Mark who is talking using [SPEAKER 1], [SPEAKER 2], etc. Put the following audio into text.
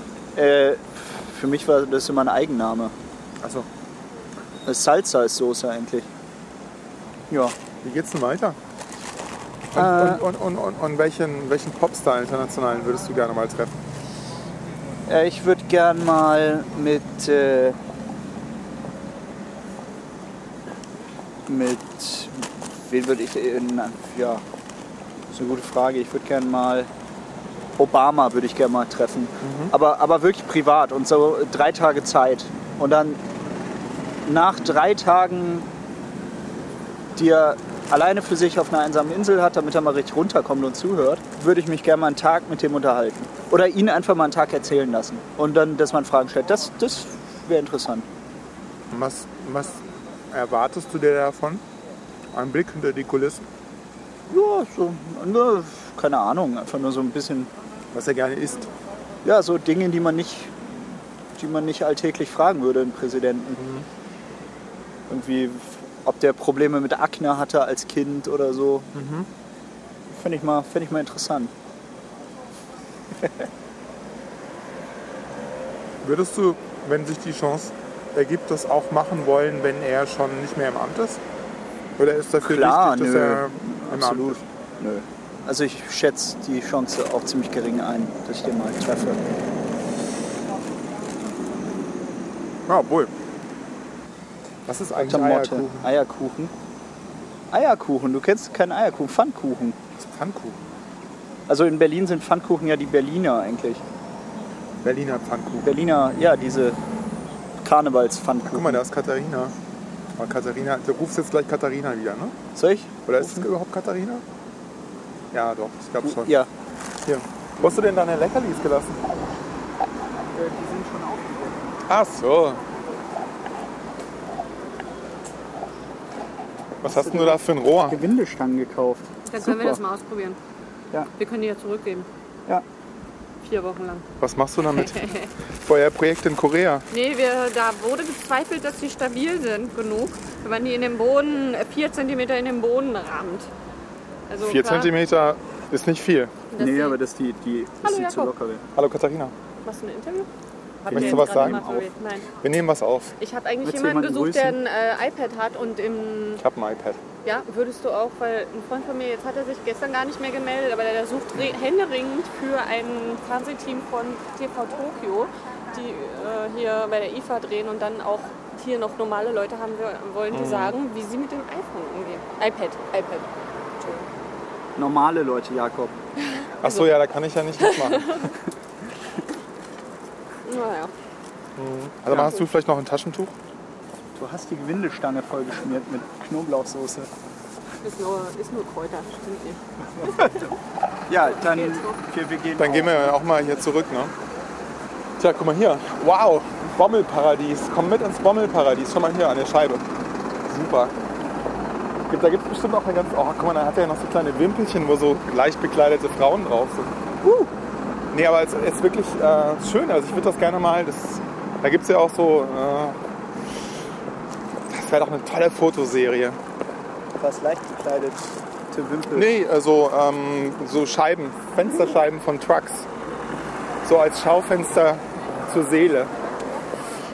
[SPEAKER 1] Äh, Für mich war das immer ein Eigenname.
[SPEAKER 2] Achso,
[SPEAKER 1] Das Salsa ist Soße eigentlich. Ja.
[SPEAKER 2] wie geht's denn weiter? Und, und, und, und, und, und welchen, welchen Popstar internationalen würdest du gerne mal treffen?
[SPEAKER 1] Äh, ich würde gern mal mit. Äh, mit. Wen würde ich. Äh, na, ja. Ist eine gute Frage. Ich würde gern mal. Obama würde ich gern mal treffen. Aber, aber wirklich privat und so drei Tage Zeit. Und dann nach drei Tagen, die er alleine für sich auf einer einsamen Insel hat, damit er mal richtig runterkommt und zuhört, würde ich mich gerne mal einen Tag mit dem unterhalten. Oder ihn einfach mal einen Tag erzählen lassen. Und dann, dass man Fragen stellt. Das, das wäre interessant.
[SPEAKER 2] Was, was erwartest du dir davon? Ein Blick hinter die Kulissen,
[SPEAKER 1] Ja, so, ne, keine Ahnung. Einfach nur so ein bisschen,
[SPEAKER 2] was er gerne isst.
[SPEAKER 1] ja, so Dinge, die man nicht, die man nicht alltäglich fragen würde, einen Präsidenten. Irgendwie, ob der Probleme mit Akne hatte als Kind oder so. Fände ich, mal- fänd ich mal interessant.
[SPEAKER 2] Würdest du, wenn sich die Chance ergibt, das auch machen wollen, wenn er schon nicht mehr im Amt ist? Oder ist dafür
[SPEAKER 1] Klar,
[SPEAKER 2] wichtig, dass
[SPEAKER 1] nö,
[SPEAKER 2] er im Amt
[SPEAKER 1] Absolut.
[SPEAKER 2] ist?
[SPEAKER 1] Nö. Also ich schätze die Chance auch ziemlich gering ein, dass ich den mal treffe.
[SPEAKER 2] Ja, wohl. Was ist eigentlich
[SPEAKER 1] Tamotte,
[SPEAKER 2] Eierkuchen?
[SPEAKER 1] Eierkuchen. Eierkuchen, du kennst keinen Eierkuchen, Pfannkuchen.
[SPEAKER 2] Das ist Pfannkuchen.
[SPEAKER 1] Also in Berlin sind Pfannkuchen ja die Berliner eigentlich.
[SPEAKER 2] Berliner Pfannkuchen.
[SPEAKER 1] Berliner, ja, diese
[SPEAKER 2] Guck
[SPEAKER 1] Karnevalspfannkuchen.
[SPEAKER 2] mal, da ist Katharina. Aber Katharina, du rufst jetzt gleich Katharina wieder, ne?
[SPEAKER 1] Soll ich?
[SPEAKER 2] Oder ist es überhaupt Katharina? Ja, doch, ich glaube schon.
[SPEAKER 1] Ja.
[SPEAKER 2] Hier. Wo hast du denn deine Leckerlis gelassen? Äh, die sind schon aufgegessen. Ach so. Was hast denn du Genau. da für ein Rohr?
[SPEAKER 1] Gewindestangen gekauft.
[SPEAKER 3] Dann können wir
[SPEAKER 1] Super.
[SPEAKER 3] das mal ausprobieren.
[SPEAKER 1] Ja.
[SPEAKER 3] Wir können die ja zurückgeben.
[SPEAKER 1] Ja.
[SPEAKER 3] Vier Wochen lang.
[SPEAKER 2] Was machst du damit? Vorher Projekt in Korea.
[SPEAKER 3] Nee, wir, da wurde gezweifelt, dass die stabil sind genug, wenn man die in den Boden, äh, vier Zentimeter in den Boden rammt. Also
[SPEAKER 2] Vier
[SPEAKER 3] klar,
[SPEAKER 2] Zentimeter ist nicht viel.
[SPEAKER 3] dass die-
[SPEAKER 1] das ist die, die,
[SPEAKER 3] Hallo, die zu Jakob.
[SPEAKER 1] lockere.
[SPEAKER 2] Hallo Katharina,
[SPEAKER 3] Machst du ein Interview? Habt
[SPEAKER 2] Möchtest
[SPEAKER 3] ihr
[SPEAKER 2] du was
[SPEAKER 3] gerade
[SPEAKER 2] sagen?
[SPEAKER 3] gemacht, Fabi? Nein.
[SPEAKER 2] wir nehmen was auf.
[SPEAKER 3] Ich habe eigentlich
[SPEAKER 1] Willst du
[SPEAKER 3] jemanden
[SPEAKER 1] jemanden
[SPEAKER 3] gesucht, der ein äh, iPad hat und im,
[SPEAKER 2] Ich habe ein iPad.
[SPEAKER 3] ja, würdest du auch, weil ein Freund von mir, jetzt hat er sich gestern gar nicht mehr gemeldet, aber der sucht re- händeringend für ein Fernsehteam von TV Tokio, die äh, hier bei der IFA drehen und dann auch hier noch normale Leute haben wir, wollen, die sagen, wie sie mit dem iPhone umgehen. iPad, Mhm. iPad.
[SPEAKER 1] Normale Leute, Jakob.
[SPEAKER 2] Achso, ja, da kann ich ja nicht mitmachen.
[SPEAKER 3] Naja.
[SPEAKER 2] Also hast du vielleicht noch ein Taschentuch?
[SPEAKER 1] Du hast die Gewindestange vollgeschmiert mit Knoblauchsoße.
[SPEAKER 3] Ist nur, ist nur Kräuter, stimmt nicht.
[SPEAKER 1] Ja, dann wir, wir gehen
[SPEAKER 2] Dann gehen wir auch mal hier zurück, ne? Tja, guck mal hier. Wow, Bommelparadies. Komm mit ins Bommelparadies. Schau mal hier an der Scheibe. Super. Gibt- Da gibt es bestimmt auch eine ganz... Oh, guck mal, da hat er ja noch so kleine Wimpelchen, wo so leicht bekleidete Frauen drauf sind. Uh. Nee, aber es ist wirklich äh, schön. Also ich würde das gerne mal... Das, da gibt es ja auch so... Äh, das wäre doch eine tolle Fotoserie.
[SPEAKER 1] was leicht gekleidete Wimpel.
[SPEAKER 2] Nee, also ähm, so Scheiben, Fensterscheiben von Trucks. So als Schaufenster zur Seele.